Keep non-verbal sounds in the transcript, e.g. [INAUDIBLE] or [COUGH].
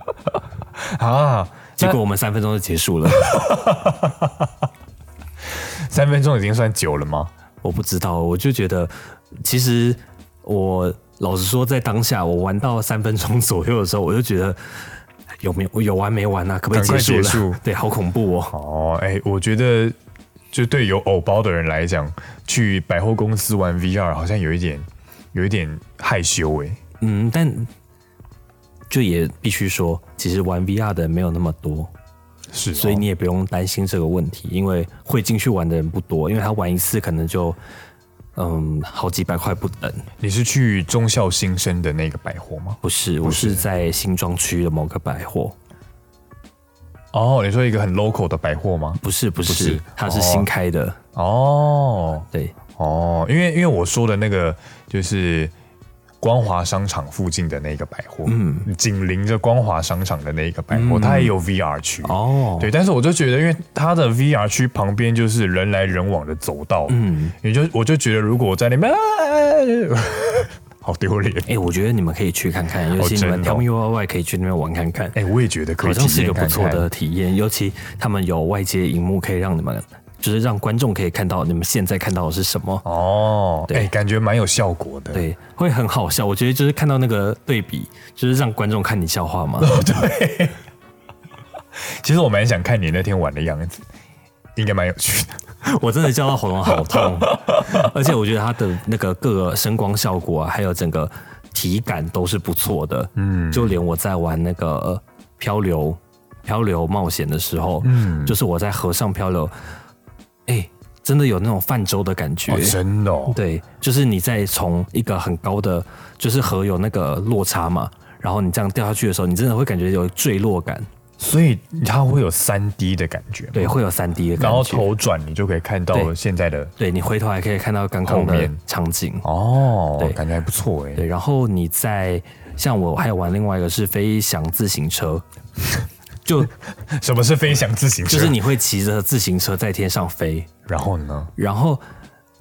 啊，结果我们三分钟就结束了，三分钟已经算久了吗？我不知道，我就觉得其实我老实说，在当下我玩到三分钟左右的时候，我就觉得有没有有完没完啊？可不可以赶快结束了？结束 [LAUGHS] 对，好恐怖哦！哦，哎、我觉得就对有偶包的人来讲，去百货公司玩 VR 好像有一点有一点害羞哎、嗯，但就也必须说，其实玩 VR 的人没有那么多，是、哦所以你也不用担心这个问题，因为会进去玩的人不多，因为他玩一次可能就嗯好几百块不等。你是去中校新生的那个百货吗？不是，我是在新庄区的某个百货，哦，你说一个很 local 的百货吗？不是不是，是它是哦新开的，哦对，哦，因为因为我说的那个就是光华商场附近的那个百货，嗯，紧邻着光华商场的那个百货，它也有 VR 区哦，对，但是我就觉得，因为它的 VR 区旁边就是人来人往的走道，嗯，也就我就觉得，如果我在那边， [LAUGHS] 啊好丢脸。哎、我觉得你们可以去看看，尤其你真们的哦 Tell Me Why Why 可以去那边玩看看，哎、我也觉得可好以像是体验一个不看错看。的体验。尤其他们有外接荧幕，可以让你们就是让观众可以看到你们现在看到的是什么，哦，哎、感觉蛮有效果的。对，会很好笑。我觉得就是看到那个对比，就是让观众看你笑话嘛。其实我蛮想看你那天玩的样子，应该蛮有趣的。 [LAUGHS] 我真的叫到喉咙好痛， [LAUGHS] 而且我觉得它的那个各个声光效果啊，还有整个体感都是不错的。嗯，就连我在玩那个呃漂流漂流冒险的时候，嗯，就是我在河上漂流，哎、真的有那种泛舟的感觉。哦，真的、哦，对，就是你在从一个很高的，就是河有那个落差嘛，然后你这样掉下去的时候，你真的会感觉有坠落感，所以它会有三 D 的感觉，对，会有三 D 的感觉。哦然后头转你就可以看到对现在的对你回头还可以看到刚刚后的面场景。哦对，感觉还不错哎、对，然后你在像我还有玩另外一个是飞翔自行车， [LAUGHS] [LAUGHS] 就什么是飞啊翔自行车？就是，你会骑着自行车在天上飞，然后呢？然后